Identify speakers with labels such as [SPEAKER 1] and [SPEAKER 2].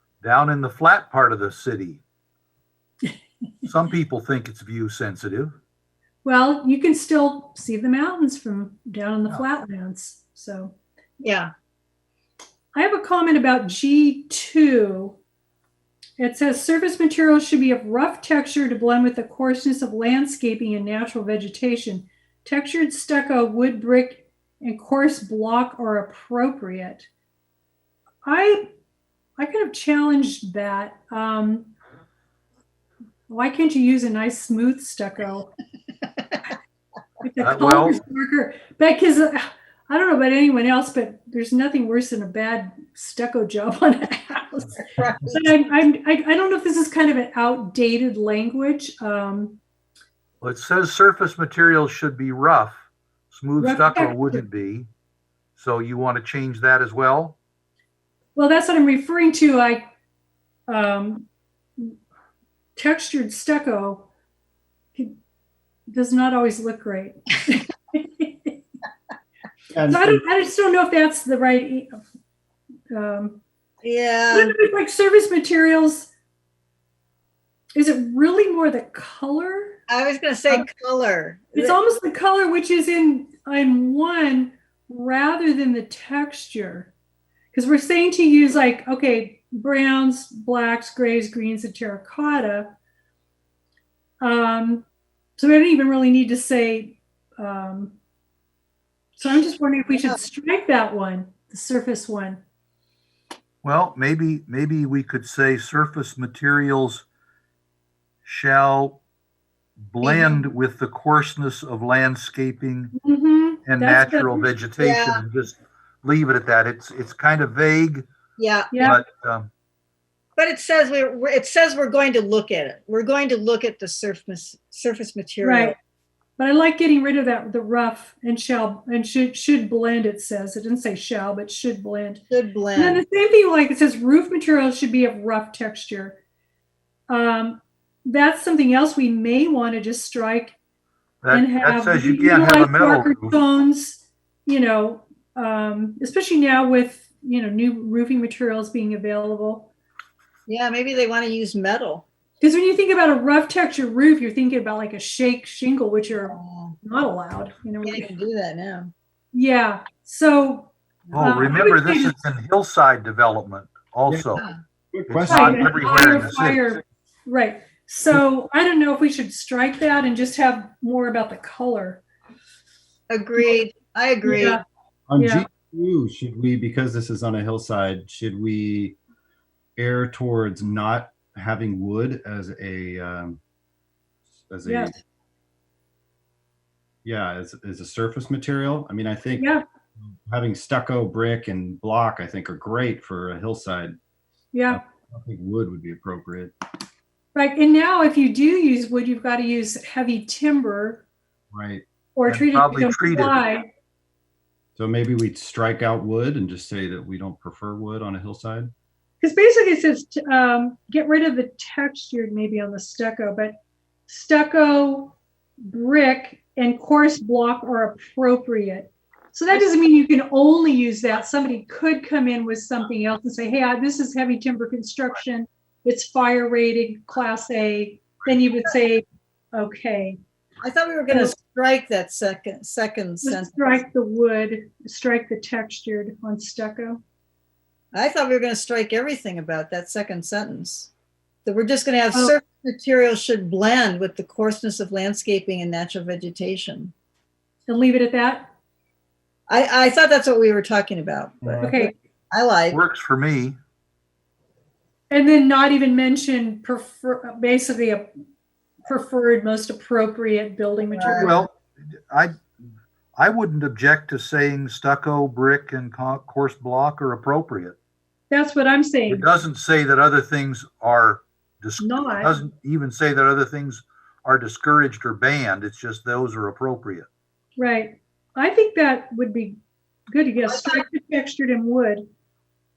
[SPEAKER 1] down in the flat part of the city. Some people think it's view sensitive.
[SPEAKER 2] Well, you can still see the mountains from down in the flatlands, so.
[SPEAKER 3] Yeah,
[SPEAKER 2] I have a comment about G2. It says surface materials should be of rough texture to blend with the coarseness of landscaping and natural vegetation. Textured stucco, wood brick, and coarse block are appropriate. I I kind of challenged that. Um, why can't you use a nice smooth stucco? If the
[SPEAKER 1] Uh,
[SPEAKER 2] color's darker, because uh, I don't know about anyone else, but there's nothing worse than a bad stucco job on a house.
[SPEAKER 3] right.
[SPEAKER 2] But I'm, I'm, I, I don't know if this is kind of an outdated language. Um,
[SPEAKER 1] Well, it says surface materials should be rough. Smooth
[SPEAKER 2] Rough
[SPEAKER 1] stucco
[SPEAKER 2] texture.
[SPEAKER 1] wouldn't be. So you want to change that as well?
[SPEAKER 2] well, that's what I'm referring to. I um, textured stucco can- does not always look great.
[SPEAKER 4] And
[SPEAKER 2] So I, don't, I just don't know if that's the right. e, Um, I
[SPEAKER 3] yeah,
[SPEAKER 2] don't know if, like surface materials, is it really more the color?
[SPEAKER 3] I was gonna say
[SPEAKER 2] Um,
[SPEAKER 3] color.
[SPEAKER 2] It's almost the color which is in in one rather than the texture. Because we're saying to use like, okay, browns, blacks, grays, greens, and terracotta. Um, so we don't even really need to say um, so I'm just wondering if we
[SPEAKER 3] Yeah.
[SPEAKER 2] should strike that one, the surface one.
[SPEAKER 1] Well, maybe, maybe we could say surface materials shall blend with the coarseness of landscaping
[SPEAKER 2] Mm-hmm.
[SPEAKER 1] and
[SPEAKER 2] That's
[SPEAKER 1] natural vegetation
[SPEAKER 3] Yeah.
[SPEAKER 1] and just leave it at that. It's, it's kind of vague,
[SPEAKER 3] Yeah,
[SPEAKER 2] Yeah.
[SPEAKER 1] but, um,
[SPEAKER 3] but it says we're, we're- it says we're going to look at it. We're going to look at the surface, surface material.
[SPEAKER 2] Right. But I like getting rid of that the rough and shall and should should blend, it says. It didn't say shall, but should blend.
[SPEAKER 3] Good
[SPEAKER 2] And then
[SPEAKER 3] blend.
[SPEAKER 2] the same thing, like it says roof materials should be of rough texture. Um, that's something else we may want to just strike
[SPEAKER 1] that,
[SPEAKER 2] and
[SPEAKER 1] that
[SPEAKER 2] have.
[SPEAKER 1] says you can't have a
[SPEAKER 2] utilize
[SPEAKER 1] metal
[SPEAKER 2] darker
[SPEAKER 1] roof.
[SPEAKER 2] Tones, you know, um, especially now with, you know, new roofing materials being available.
[SPEAKER 3] Yeah, maybe they want to use metal.
[SPEAKER 2] Because when you think about a rough texture roof, you're thinking about like a shake shingle, which are
[SPEAKER 3] Oh,
[SPEAKER 2] not allowed, you know.
[SPEAKER 3] Can't even do that now.
[SPEAKER 2] Yeah, so,
[SPEAKER 1] Oh,
[SPEAKER 2] Um, I
[SPEAKER 1] remember,
[SPEAKER 2] would say
[SPEAKER 1] this is in hillside development also.
[SPEAKER 3] Yeah.
[SPEAKER 4] good
[SPEAKER 1] It's
[SPEAKER 4] question.
[SPEAKER 1] not
[SPEAKER 2] Right,
[SPEAKER 1] everywhere in
[SPEAKER 2] fire,
[SPEAKER 1] the city.
[SPEAKER 2] fire. right, so I don't know if we should strike that and just have more about the color.
[SPEAKER 3] Agreed. I agree.
[SPEAKER 2] Yeah.
[SPEAKER 4] On
[SPEAKER 2] Yeah.
[SPEAKER 4] G2, should we, because this is on a hillside, should we err towards not having wood as a, um, as a,
[SPEAKER 2] Yes.
[SPEAKER 4] yeah, as, as a surface material? I mean, I think
[SPEAKER 2] Yeah,
[SPEAKER 4] having stucco, brick and block, I think are great for a hillside.
[SPEAKER 2] yeah,
[SPEAKER 4] I think wood would be appropriate.
[SPEAKER 2] right, and now if you do use wood, you've got to use heavy timber
[SPEAKER 4] Right.
[SPEAKER 2] or
[SPEAKER 1] And
[SPEAKER 2] treated.
[SPEAKER 1] probably
[SPEAKER 2] to
[SPEAKER 1] treated.
[SPEAKER 2] comply.
[SPEAKER 4] So maybe we'd strike out wood and just say that we don't prefer wood on a hillside.
[SPEAKER 2] Because basically it says, t- um, get rid of the textured maybe on the stucco, but stucco, brick, and coarse block are appropriate. So that doesn't mean you can only use that. Somebody could come in with something else and say, hey, I- this is heavy timber construction. It's fire rated, class A. Then you would say, okay,
[SPEAKER 3] I thought we were going to strike that second, second
[SPEAKER 2] let's
[SPEAKER 3] sentence.
[SPEAKER 2] strike the wood, strike the textured on stucco.
[SPEAKER 3] I thought we were going to strike everything about that second sentence. That we're just going to have
[SPEAKER 2] Oh.
[SPEAKER 3] surface material should blend with the coarseness of landscaping and natural vegetation.
[SPEAKER 2] And leave it at that?
[SPEAKER 3] I, I thought that's what we were talking about, but
[SPEAKER 2] Okay.
[SPEAKER 3] I like,
[SPEAKER 1] Works for me.
[SPEAKER 2] And then not even mention prefer, basically a preferred, most appropriate building material.
[SPEAKER 1] Well, I, I wouldn't object to saying stucco, brick, and co- coarse block are appropriate.
[SPEAKER 2] That's what I'm
[SPEAKER 1] It
[SPEAKER 2] saying.
[SPEAKER 1] doesn't say that other things are, dis-
[SPEAKER 2] Not.
[SPEAKER 1] doesn't even say that other things are discouraged or banned. It's just those are appropriate.
[SPEAKER 2] Right. I think that would be good to get structured, textured and wood.